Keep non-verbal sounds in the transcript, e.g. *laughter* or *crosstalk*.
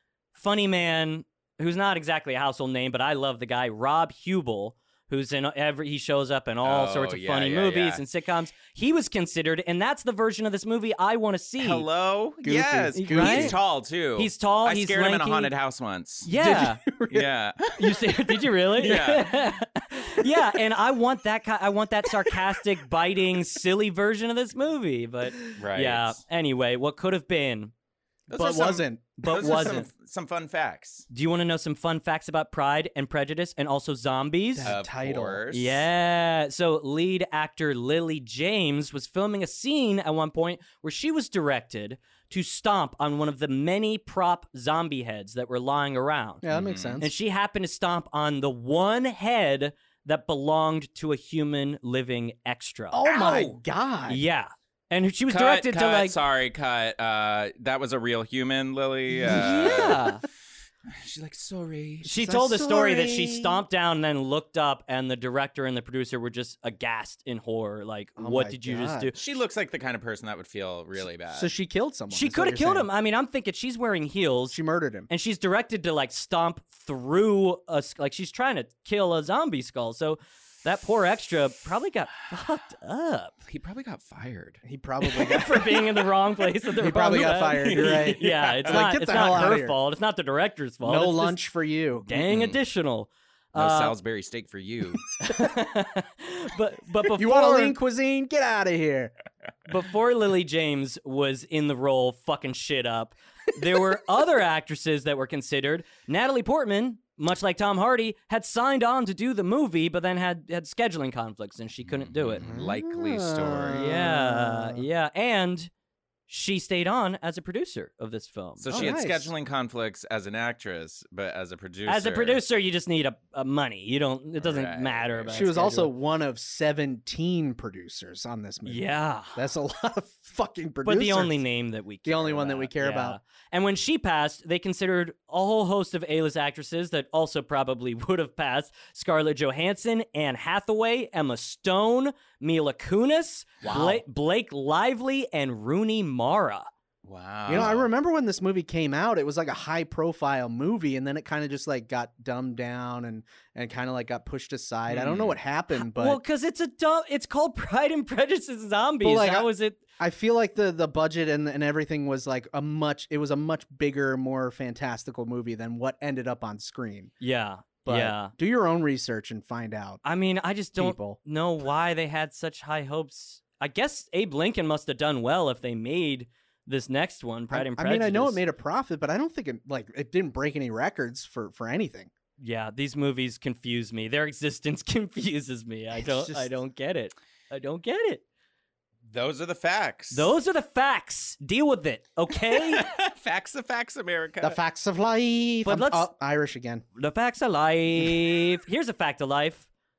funny man who's not exactly a household name, but I love the guy Rob Hubel, who's in every he shows up in all Oh, sorts of yeah, funny yeah, movies yeah. and sitcoms. He was considered, and that's the version of this movie I want to see. Hello? Goofy. Yes. Goofy. Right? He's tall too. He's tall. I he's scared lanky. him in a haunted house *laughs* once. Yeah. Yeah. *laughs* You see, did you really? *laughs* Yeah. *laughs* yeah, and I want that ki- I want that sarcastic, biting, silly version of this movie, but Right. yeah. Anyway, what could have been Those are but some- wasn't. but those are wasn't. Some, some fun facts. Do you want to know some fun facts about Pride and Prejudice and also zombies? That- The Of title. course. Yeah. So, lead actor Lily James was filming a scene at one point where she was directed to stomp on one of the many prop zombie heads that were lying around. Yeah, that makes Mhm. sense. And she happened to stomp on the one head that belonged to a human living extra. oh my Ow! god! Yeah. And she was Cut, directed cut, to like. sorry, cut. Uh, that was a real human, Lily. Uh, yeah. She's like, sorry. She She's told like, a story that she "Sorry." stomped down and then looked up, and the director and the producer were just aghast in horror. Like, Oh what my did you just God. do? She looks like the kind of person that would feel really bad. So she killed someone. She is what could have you're killed saying. him. I mean, I'm thinking she's wearing heels, She murdered *laughs* him. and she's directed to like stomp through a s- like she's trying to kill a zombie skull. So that poor extra probably got fucked up he probably got fired. He probably got. *laughs* for being in the wrong place at the He wrong probably got time. fired, you're right. *laughs* yeah, it's Like, not get it's the hell not outta her here. fault. It's not the director's fault. no it's this lunch for you. dang Mm-mm. *laughs* additional. *laughs* No Uh, Salisbury steak for you. but but before You want a lean cuisine? Get out of here. before Lily James was in the role fucking shit up, there *laughs* were other actresses that were considered. Natalie Portman, much like Tom Hardy, had signed on to do the movie, but then had had scheduling conflicts and she couldn't do it. Likely Mm-hmm. story. Yeah, yeah, and she stayed on as a producer of this film. So Oh, she had nice. scheduling conflicts as an actress, but as a producer. as a producer, you just need a, a money. You don't. It doesn't Right. matter. About She was also scheduling. one of 17 producers on this movie. yeah. That's a *laughs* lot of fucking producers. But the only name that we The care only one that we care about. And when she passed, they considered a whole host of A-list actresses that also probably *laughs* would have passed: Scarlett Johansson, Anne Hathaway, Emma Stone, Mila Kunis, Bla- Blake Lively, and Rooney Mara. Wow. You know, I uh, remember when this movie came out, it was like a high profile movie and then it kind of just like got dumbed down and and kind of like got pushed aside. I don't know Hmm. what happened, but well, because it's a dumb. It's called Pride and Prejudice and Zombies. like, How I- is it? I feel like the the budget and and everything was like a much it was a much bigger, more fantastical movie than what ended up on screen. Yeah. But yeah. do your own research and find out. I mean, I just don't people. know why they had such high hopes. I guess Abe Lincoln must have done well if they made this next one, Pride I, and I Prejudice. mean, I know it made a profit, but I don't think it like it didn't break any records for for anything. yeah, these movies confuse me. Their existence *laughs* confuses me. I It's don't. I just- don't get it. I don't get it. Those are the facts. *laughs* Those are the facts. Deal with it, okay? facts of facts, America. The facts of life. Uh, But I'm- let's- oh, Irish again. *laughs* the facts of life. Here's a fact of life.